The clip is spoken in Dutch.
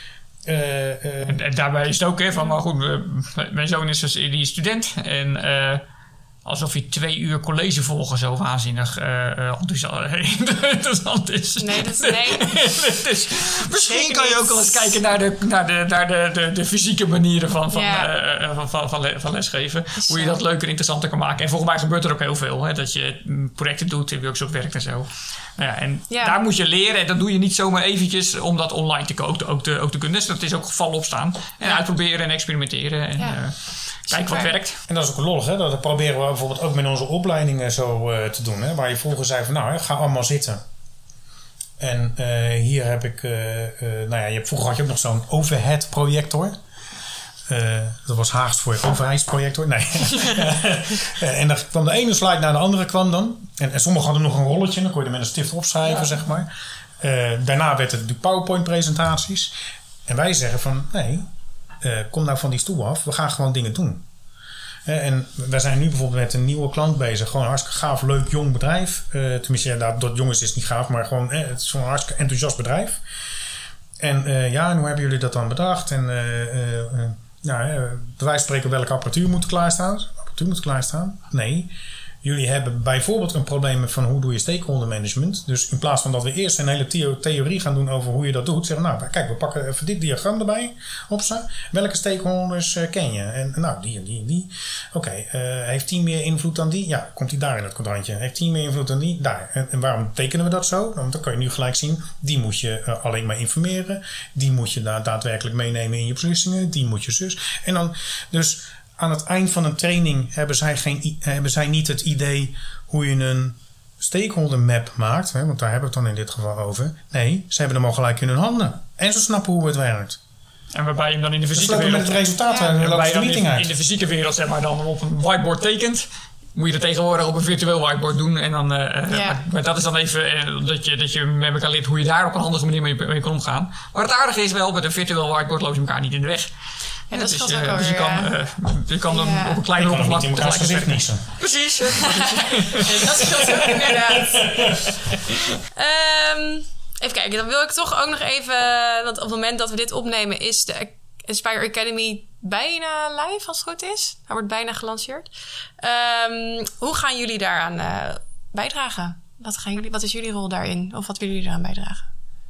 eh, eh, En, daarbij is het ook, hè, van, maar goed, mijn zoon is dus die student. En eh, alsof hij twee uur college volgen zo waanzinnig enthousiast, interessant is. Nee, dat is- nee. dus misschien Zeker kan je ook wel eens kijken naar de, naar de, naar de, de, de fysieke manieren van, van, Ja. eh, van, van, van, le- van lesgeven. Is Hoe je dat leuker en interessanter kan maken. En volgens mij gebeurt er ook heel veel. Hè, dat je mm, projecten doet, in workshop werkt en zo. Nou ja, en Ja. daar moet je leren. En dat doe je niet zomaar eventjes om dat online te, ook, ook, te, ook te kunnen. Dus dat is ook gevallen opstaan. En Ja. uitproberen en experimenteren. En. Kijken wat werkt. En dat is ook lollig, hè? Dat proberen we bijvoorbeeld ook met onze opleidingen zo eh, te doen. Hè? Waar je vroeger zei van, nou, hè, ga allemaal zitten. En eh, hier heb ik, eh, eh, nou ja, je hebt, vroeger had je ook nog zo'n overhead projector. Eh, dat was Haags voor overheidsprojector. Nee. En dan kwam de ene slide naar de andere kwam dan. En, en sommigen hadden nog een rolletje. Dan kon je er met een stift opschrijven, zeg maar. Eh, daarna werd het natuurlijk PowerPoint presentaties. En wij zeggen van, nee, eh, kom nou van die stoel af. We gaan gewoon dingen doen. En wij zijn nu bijvoorbeeld met een nieuwe klant bezig. Gewoon een hartstikke gaaf, leuk, jong bedrijf. Eh, tenminste, ja, dat, dat jongens is niet gaaf, maar gewoon, eh, het is gewoon een hartstikke enthousiast bedrijf. En eh, ja, en hoe hebben jullie dat dan bedacht? En nou, van spreken welke apparatuur moet klaarstaan? Apparatuur moet klaarstaan? Nee. Jullie hebben bijvoorbeeld een probleem van hoe doe je stakeholder management. Dus in plaats van dat we eerst een hele theo- theorie gaan doen over hoe je dat doet, zeggen we, nou kijk, we pakken even dit diagram erbij op ze. Welke stakeholders eh, ken je? En nou, die en die en die. Oké, eh, heeft die meer invloed dan die? Ja, komt die daar in het kwadrantje. Heeft die meer invloed dan die? Daar. En, waarom tekenen we dat zo? Want dan kan je nu gelijk zien, die moet je eh, alleen maar informeren. Die moet je da- daadwerkelijk meenemen in je beslissingen. Die moet je zus. En dan, dus aan het eind van een training hebben zij, geen, hebben zij niet het idee hoe je een stakeholder map maakt. Hè, want daar hebben we het dan in dit geval over. Nee, ze hebben hem al gelijk in hun handen. En ze snappen hoe het werkt. En waarbij je hem dan in de Dus fysieke lopen met wereld... het resultaat Ja. en waarbij je dan in, uit. in de fysieke wereld zeg maar dan op een whiteboard tekent. Moet je dat tegenwoordig op een virtueel whiteboard doen. En dan, eh, eh, Ja. maar, maar dat is dan even eh, dat, je, dat je met elkaar leert hoe je daar op een handige manier mee, mee kan omgaan. Maar het aardige is wel, met een virtueel whiteboard loop je elkaar niet in de weg. Ja, dat dus, scheelt eh, ook dus je kan, eh, je kan dan Ja. op een Ik kleiner kan nog oppervlak niet in elkaars gezicht tegelijkertijd-. Precies. Dat scheelt ook inderdaad. Ehm, even kijken, dan wil ik toch ook nog even... Want op het moment dat we dit opnemen is de Inspire Academy bijna live, als het goed is. Hij wordt bijna gelanceerd. Ehm, hoe gaan jullie daaraan eh, bijdragen? Wat, gaan jullie, wat is jullie rol daarin? Of wat willen jullie eraan bijdragen?